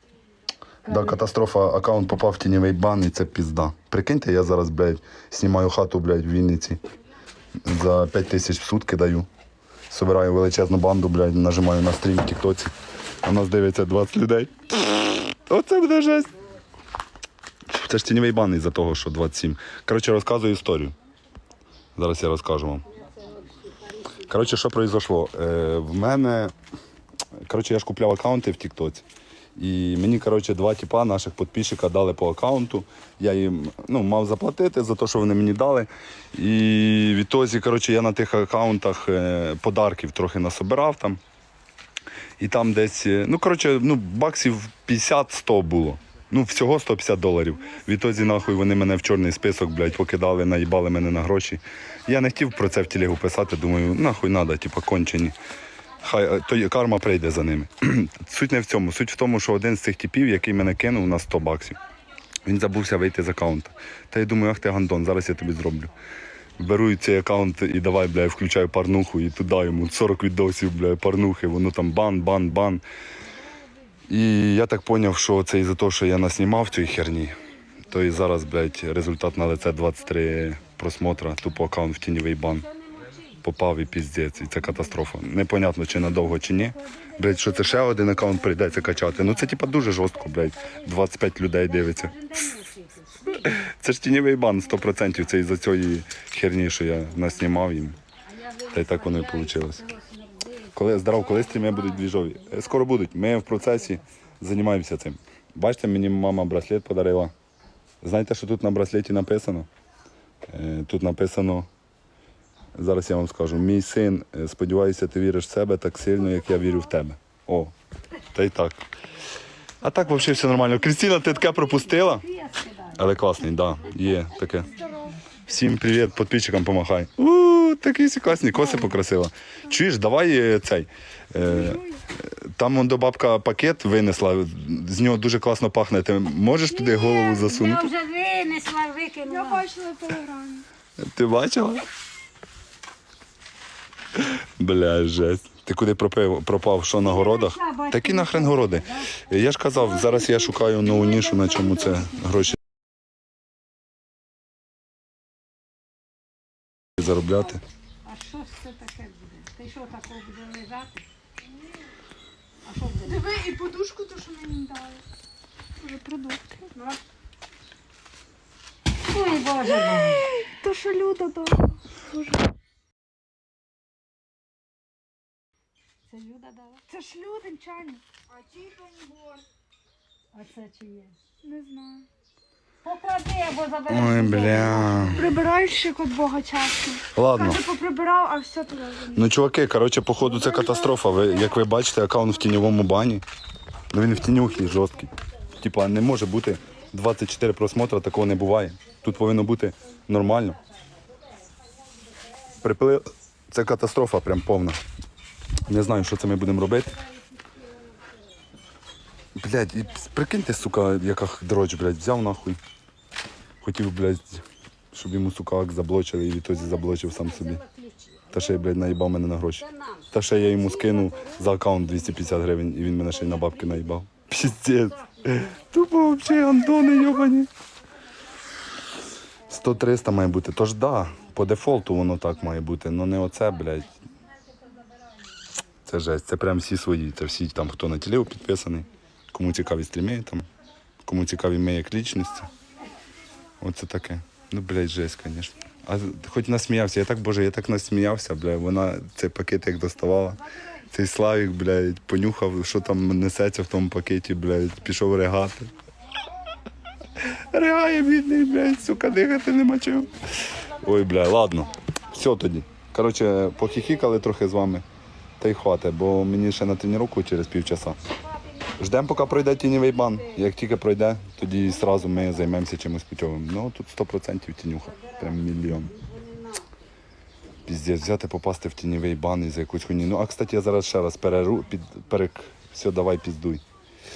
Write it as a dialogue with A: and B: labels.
A: Да, катастрофа, аккаунт попав в тіньовий бан і це пізда. Прикиньте, я зараз, блядь, знімаю хату, блядь, в Вінниці. За 5 тисяч в сутки даю. Собираю величезну банду, блядь, нажимаю на стрім в Тіктоці. А нас дивиться 20 людей. Оце буде жесть. Це ж тіньовий бан із-за того, що 27. Коротше, розказую історію. Зараз я розкажу вам. Коротше, що произошло? Е, в мене. Коротше, я ж купляв аккаунти в Тіктоці. І мені, коротше, два тіпа наших підписчика дали по аккаунту. Я їм ну, мав заплатити за те, що вони мені дали. І відтоді, коротше, я на тих аккаунтах е, подарків трохи насобирав там. І там десь, е, ну, коротше, ну, баксів 50-100 було. Ну, всього 150 доларів. Відтоді, нахуй, вони мене в чорний список, блядь, покидали, наїбали мене на гроші. Я не хотів про це в телегу писати, думаю, нахуй надо, типу, кончені. Хай е, то карма прийде за ними. суть не в цьому. Суть в тому, що один з цих типів, який мене кинув на 100 баксів, він забувся вийти з аккаунта. Та я думаю, ах ти гандон, зараз я тобі зроблю. Беру цей аккаунт і давай, бля, включаю парнуху і туди йому 40 відосів, бля, парнухи, воно там бан, бан, бан. І я так зрозумів, що це із-за того, що я наснімав цієї херні. То і зараз, блядь, результат на лице 23 просмотра, тупо аккаунт в тіньовий бан попав і піздець, і це катастрофа. Непонятно, чи надовго, чи ні. Блять, що це ще один аккаунт прийдеться качати. Ну це типа дуже жорстко, блядь. 25 людей дивиться. Це ж тіньовий бан 100%. Це із-за цієї херні, що я наснімав їм. Та й так воно і вийшло. Коли здоров, коли стріми будуть двіжові? Е, Скоро будуть. Ми в процесі займаємося цим. Бачите, мені мама браслет подарила. Знаєте, що тут на браслеті написано? Е, Тут написано Зараз я вам скажу. Мій син, е, сподіваюся, ти віриш в себе так сильно, як я вірю в тебе. О, та й так. А так взагалі все нормально. Крістіна, ти таке пропустила? Але класний, так, да, є таке. Всім привіт, підписчикам помахай. Такі всі класні, коси покрасила. Чуєш, давай е, цей. Е, там до бабка пакет винесла, з нього дуже класно пахне. Ти можеш туди голову
B: Я
A: засунути?
B: вже винесла, викинула.
C: Я бачила в телеграмі.
A: Ти бачила? Бля, жесть. Ти куди пропив, пропав, що на городах? Такі нахрен городи. Я ж казав, зараз я шукаю нову нішу, на чому це гроші заробляти.
B: А що ж це таке буде? Ти що такого буде лежати? А що буде?
C: Диви і подушку, то що мені дали. Вже продукти.
B: Ой, Боже.
C: То що люда дала. Боже.
B: Це Люда дала?
C: Це ж людин чайник. А ті панібор.
B: А це чи є?
C: Не знаю.
B: Поклади або забери.
A: Ой, бля.
C: Прибираєш як от Бога часто.
A: Ладно.
C: Каже, поприбирав, а все туди.
A: Ну, чуваки, коротше, походу, це катастрофа. Ви, як ви бачите, аккаунт в тіньовому бані. Ну він в тінюхі жорсткий. Типа не може бути 24 просмотра, такого не буває. Тут повинно бути нормально. Припили... Це катастрофа прям повна. Не знаю, що це ми будемо робити. Блядь, і прикиньте, сука, яка дрочь, блядь, взяв нахуй. Хотів, блядь, щоб йому сука ак заблочили і відтоді заблочив сам собі. Та ще й, блядь, наїбав мене на гроші. Та ще я йому скинув за аккаунт 250 гривень, і він мене ще й на бабки наїбав. Піздець. Тупо взагалі андони йобані. 100-300 має бути. Тож да, по дефолту воно так має бути, але не оце, блядь. Це жесть, це прям всі свої. Це всі там, хто на тілео підписаний, кому цікаві стріми, там, кому цікаві ми як лічності. Оце таке. Ну, блядь, жесть, звісно. А хоч насміявся, я так, боже, я так насміявся, блядь. Вона цей пакет як доставала. Цей Славік, блядь, понюхав, що там несеться в тому пакеті, блядь, пішов ригати. Ригає, бідний, блядь, сука, дихати нема чим. Ой, бля, ладно. Все тоді. Коротше, похихікали трохи з вами. Та й хватить, бо мені ще на тренування через півчаса. Ждемо, поки пройде тіньовий бан. Як тільки пройде, тоді одразу ми займемося чимось путьовим. Ну тут 100% тінюха. Прям мільйон. Піздець, взяти, попасти в тіньовий бан із якусь хуйні. Ну, а кстати, я зараз ще раз переру, під, перек... Все, давай піздуй.